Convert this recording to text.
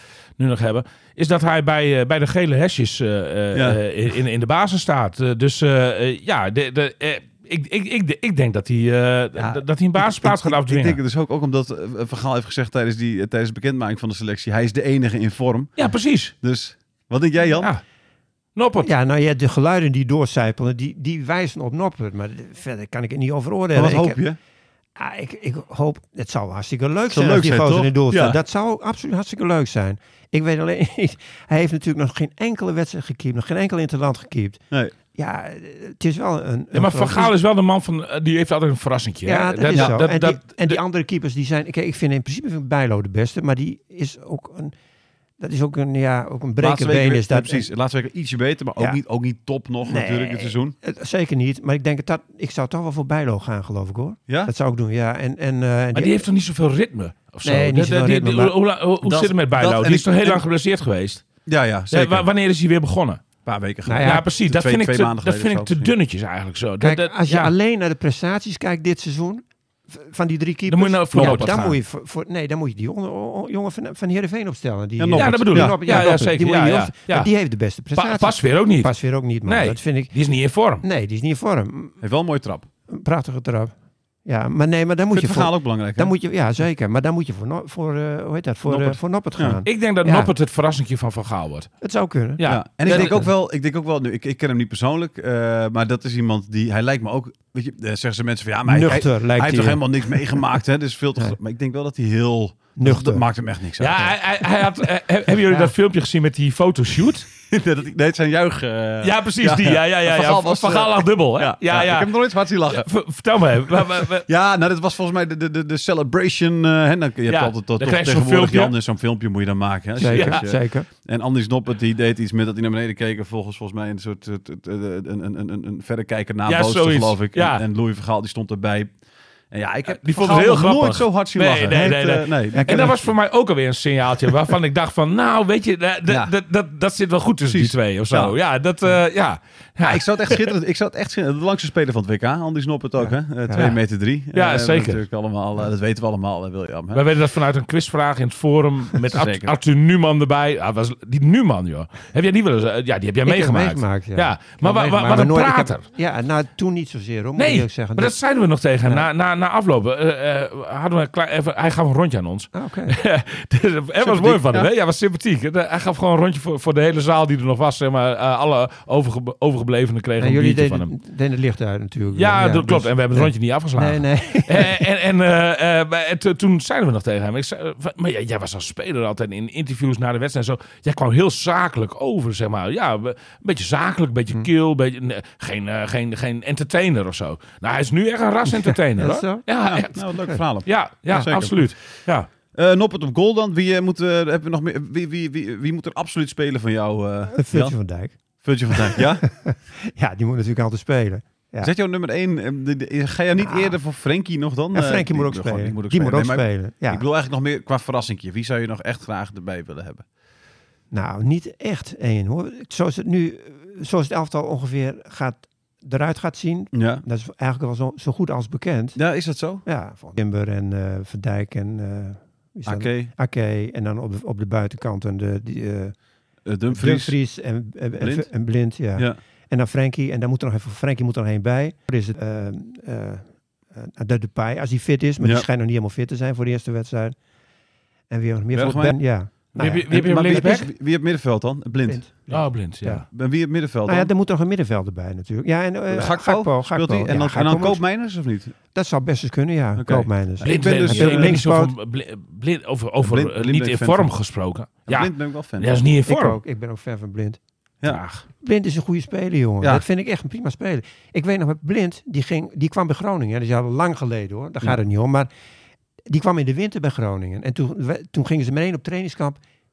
nu nog hebben, is dat hij bij, eh, bij de gele hesjes eh, eh, Ja. eh, in, in de basis staat. Eh, dus eh, eh, ja, de, de, eh, ik, ik, ik, ik denk dat hij, eh, Ja, dat dat hij een basisplaats Ik- gaat ik- Ik afdwingen. denk het dus ook, ook omdat eh, Vergaal heeft gezegd tijdens, die, eh, tijdens de bekendmaking van de selectie, hij is de enige in vorm. ja, precies. Dus wat denk jij Jan? Ja. Noppert. Ja, nou ja, de geluiden die doorcijpelen, die, die wijzen op Noppert. Maar verder kan ik het niet over Maar oordelen. wat Ik hoop heb- je? Ah, ik, ik hoop, het zou hartstikke leuk Zou zijn leuk als die zijn, gozer toch? in het doel staat. Ja. Dat zou absoluut hartstikke leuk zijn. Ik weet alleen niet, hij heeft natuurlijk nog geen enkele wedstrijd gekiept, nog geen enkel interland gekiept. Nee. Ja, eh, het is wel een... Ja, maar Van Gaal is wel de man van, eh, die heeft altijd een verrassingje. hè? Ja, dat, is zo. en, dat- die, en die andere keepers, die zijn... Kijk, ik vind in principe vind ik Bijlo de beste, maar die is ook een... Dat is ook een, ja, ook een Laatste week, brekenbeen. weer- Is dat, ja, precies, laatste week ietsje beter, maar ook, Ja. niet, ook niet top nog Nee. natuurlijk dit seizoen. Het- Eh, zeker niet, maar ik denk dat ik zou toch wel voor Bijlo gaan, geloof ik hoor. Ja? Dat zou ik doen, ja. En, en, eh, Maar die heeft toch niet zoveel ritme? Of zo? Nee, niet Dat- zoveel die- ritme, die- maar- hoe la- hoe- hoe Dat- zit het met dat- Bijlo? en Die is ik- toch heel en- lang geblesseerd geweest? Ja, ja, Ja, zeker. wa- wanneer is hij weer begonnen? een paar weken Nou geleden. Ja, Ja, precies. Dat twee- vind ik twee te, maanden dat geleden vind ik of zo te dunnetjes eigenlijk zo. Dat- Kijk, dat- als je ja. alleen naar de prestaties kijkt dit seizoen, v- van die drie keepers... Dan moet je nou voor ja, Noppert dan gaan. moet je voor, voor- Nee, dan moet je die jongen, o- o- jongen van, van Heerenveen opstellen. Die, Ja, Noppert. Ja, dat bedoel ik. Ja, Ja, Noppert, ja, Noppert. zeker. Die, moet Ja, je ja, opstellen. ja. Maar die heeft de beste Pa- prestaties. Pas weer ook niet. Pas weer ook niet, man. Nee. Dat vind ik... Die is niet in vorm. Nee, die is niet in vorm. Heeft wel een mooie trap. Een prachtige trap. Ja, maar nee, maar dan moet Moet je je verhaal voor... ook belangrijk. hè? Dan moet je, ja, zeker. Maar dan moet je voor, No- voor eh, hoe heet dat, voor Noppert, Noppert. voor Noppert Ja. gaan. Ik denk dat Ja. Noppert het verrassingje van Van Gaal wordt. Het zou kunnen. Ja. Ja, en ik Dat- denk ook wel, ik denk ook wel, nu, ik, ik ken hem niet persoonlijk, eh, maar dat is iemand die, hij lijkt me ook, weet je, eh, zeggen ze mensen van ja, maar hij, hij, Nuchter lijkt heeft hij. toch helemaal niks meegemaakt, hè? Dus veel te, Nee. Maar ik denk wel dat hij heel, Nuchter. dat maakt hem echt niks uit. Ja, hij, hij, hij had, eh, he- hebben jullie Ja. dat filmpje gezien met die fotoshoot? dat, ik- nee, het zijn juich. eh, Ja, precies. die. Ja, ja, ja, Van ja. Gaal was, Van eh, Gaal lag dubbel. Hè? Ja, ja. Ik heb hem nooit hard zien lachen. Ver- Vertel me. even. Wa- wa- wa- Ja, nou, dat was volgens mij de, de- de, de celebration. eh hè, dan, je hebt Ja, altijd dat dan toch krijg je zo'n tegenwoordig filmpje. Jan, zo'n filmpje moet je dan maken. Hè? Als je- Zeker, als je- zeker. En Andy Snoppert die deed iets met dat hij naar beneden keek. En volgens, volgens mij een soort eh, t- t- eh, een, een, een, een verrekijker nabootste, zoiets. geloof ik. Ja. En, en Louis Vergaal die stond erbij. En ja, ik heb Die Van vond het Gaal heel nog nooit grappig. zo hard zien Nee, lachen. nee, Hij nee, heeft, eh, nee. En dat was voor mij ook alweer een signaaltje waarvan ik dacht van... Nou, weet je, da- da- Ja. da- da- dat zit wel goed tussen die twee of zo. Ja, dat... eh, ja. Ja, Ja, ik zou het echt schitterend. Ik zou het echt schitterend. De langste speler van het WK, Andy Snoppert ook, hè? Eh, 2 Ja. meter 3. Ja, zeker. Natuurlijk allemaal, eh, dat weten we allemaal, eh, William. Hè? Wij weten dat vanuit een quizvraag in het forum met Ar- Zeker. Arthur Numan erbij. Ah, was die Numan, joh. Heb jij die wel eens? eh, Ja, die heb jij Ik heb meegemaakt. meegemaakt, ja. maar wa- wa- wat een nooit- ik heb- prater. Ja, nou, toen niet zozeer, hoor, moet ik Nee, eerlijk zeggen. maar dat Dus- zeiden we nog tegen hem. Na, na, na aflopen eh, eh, hadden we een klein, even, hij gaf een rondje aan ons. Ah, Oké. Dus, eh, Hij was mooi van hem, hè? Ja, was sympathiek. Eh, Hij gaf gewoon een rondje voor, voor de hele zaal die er nog was. Zeg maar, eh, alle overge, overgeblevenen kregen En een jullie biertje van hem. deden, deden het licht uit natuurlijk. Ja, dat klopt. dus- En we hebben het rondje niet afgeslagen. Nee, nee. Eh, en en eh, eh, maar to- toen zeiden we nog tegen hem. Ik zei, eh, van- maar jij, jij was als speler altijd in interviews na de wedstrijd en zo. Jij kwam heel zakelijk over, zeg maar. Ja, we- een beetje zakelijk, een beetje kil. een Beetje, nee, geen, eh, geen, geen entertainer of zo. Nou, hij is nu echt een Ja, ras-entertainer. hoor. is dat ja, Ja, echt. nou, leuk verhaal. op. ja, ja, zeker. absoluut. Ja. Eh, Noppert op goal dan. Wie, eh, moet, eh, hebben we nog meer, wie, wie, wie, wie moet er absoluut spelen van jou, eh Een Jan? Virgil van Dijk. Virgil van Dijk, ja? Ja, die moet natuurlijk altijd spelen. Ja. Zet jouw nummer 1. Ga je niet eerder voor Frenkie nog dan? En Eh, Frenkie moet ook gewoon- spelen. ook Die moet ook Nee, maar ik- spelen. Ja. Ik wil eigenlijk nog meer qua verrassingje. Wie zou je nog echt graag erbij willen hebben? Nou, niet echt één hoor. Zoals het nu, eh, zoals het elftal ongeveer gaat, eruit gaat zien, Ja. dat is eigenlijk wel zo, zo goed als bekend. Ja, is dat zo? Ja, van Timber en eh, Van Dijk en eh, wie is dat? Oké. eh Ake. En dan op, op de buitenkant en de, die, eh, Dumfries. Dumfries en, en, Blind. en, en Blind. Ja. Ja. En dan Frenkie. En dan moet er nog even, Frenkie moet er nog één bij. Er is het, eh eh eh, de Depay, als hij fit is. Maar Ja. die schijnt nog niet helemaal fit te zijn voor de eerste wedstrijd. En wie nog meer? Van Bergwijn. Ben, ja. Nou Wie- ja. wie- wie- Maar wie, linksback? wie, wie op middenveld dan? Blind. Blind. Oh, blind, ja. Ja. En wie op middenveld Nou dan? ja, er moet nog een middenvelder bij natuurlijk. Ja, en eh Gakpo? Gakpo, Speelt Gakpo. hij? En Ja, dan, en Gakpo dan moet- Koopmeiners of niet? Dat zou best eens kunnen, ja. Oké. Koopmijners. Ik ben dus- ik ben niet zo Linksboot. van bli- blind, over, over Blind- eh, blind niet ben in ik fan vorm van. gesproken. Ja, Blind ben ik wel fan. dat is niet in Ik vorm. ook. Ik ben ook fan van Blind. Ja. Graag. Blind is een goede speler, jongen. Ja. Dat vind ik echt een prima speler. Ik weet nog, met Blind, die, ging, die kwam bij Groningen. Dat is al lang geleden hoor, daar Ja. gaat het niet om. Maar die kwam in de winter bij Groningen. En toen, we- toen gingen ze meteen op trainingskamp.